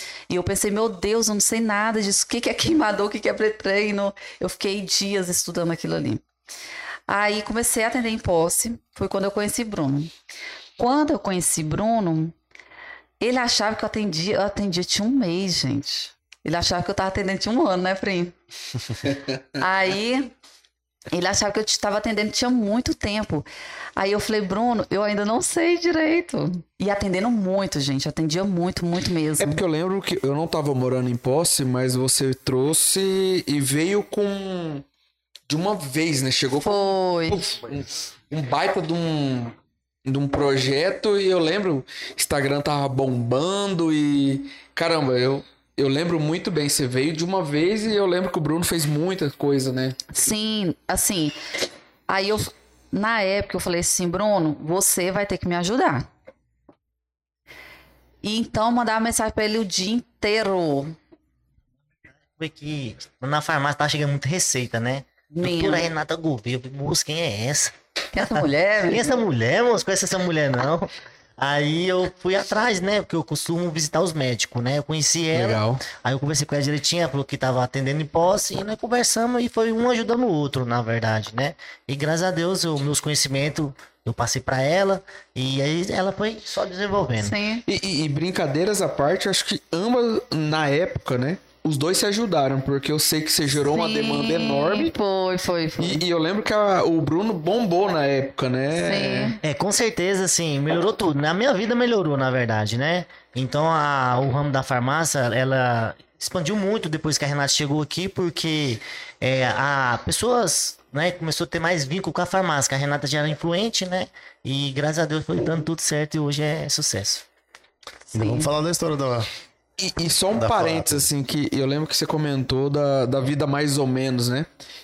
E eu pensei, meu Deus, eu não sei nada disso. O que que é queimador, o que que é pré-treino? Eu fiquei dias estudando aquilo ali. Aí comecei a atender em posse, foi quando eu conheci Bruno. Quando eu conheci Bruno, ele achava que eu atendia, eu atendia tinha um mês, gente. Ele achava que eu tava atendendo tinha um ano, né, Prim? Aí ele achava que eu estava atendendo tinha muito tempo. Aí eu falei, Bruno, eu ainda não sei direito. E atendendo muito, gente. Atendia muito, muito mesmo. É porque eu lembro que eu não tava morando em posse, mas você trouxe e veio com. De uma vez, né? Chegou com Foi. puf, um, um baita de um, de um projeto e eu lembro, Instagram tava bombando e. Caramba, eu, eu lembro muito bem. Você veio de uma vez e eu lembro que o Bruno fez muita coisa, né? Sim, assim. Aí eu, na época, eu falei assim, Bruno, você vai ter que me ajudar. E então mandava mensagem pra ele o dia inteiro. Foi que na farmácia tá chegando muita receita, né? Doutora Menina, Renata Gouveia, eu falei, moço, quem é essa? essa mulher. Quem é essa mulher, moço? Conhece essa mulher, não? Aí eu fui atrás, né? Porque eu costumo visitar os médicos, né? Eu conheci ela, Legal. aí eu conversei com ela direitinho, ela falou que tava atendendo em posse, e nós conversamos e foi um ajudando o outro, na verdade, né? E graças a Deus, os meus conhecimentos eu passei pra ela, e aí ela foi só desenvolvendo. Sim. E, e- e brincadeiras à parte, acho que ambas, na época, né? os dois se ajudaram, porque eu sei que você gerou uma Sim, demanda enorme. Foi, foi, foi. E, e eu lembro que a- o Bruno bombou na época, né? Sim. É, com certeza, assim, melhorou tudo. Na minha vida melhorou, na verdade, né? Então, a- o ramo da farmácia, ela expandiu muito depois que a Renata chegou aqui, porque é, a pessoas, né, começou a ter mais vínculo com a farmácia, que a Renata já era influente, né? E graças a Deus foi dando tudo certo e hoje é sucesso. Ainda Vamos falar da história da. E, e só um Dá pra né? parênteses, assim, que eu lembro que você comentou da, da vida mais ou menos, né?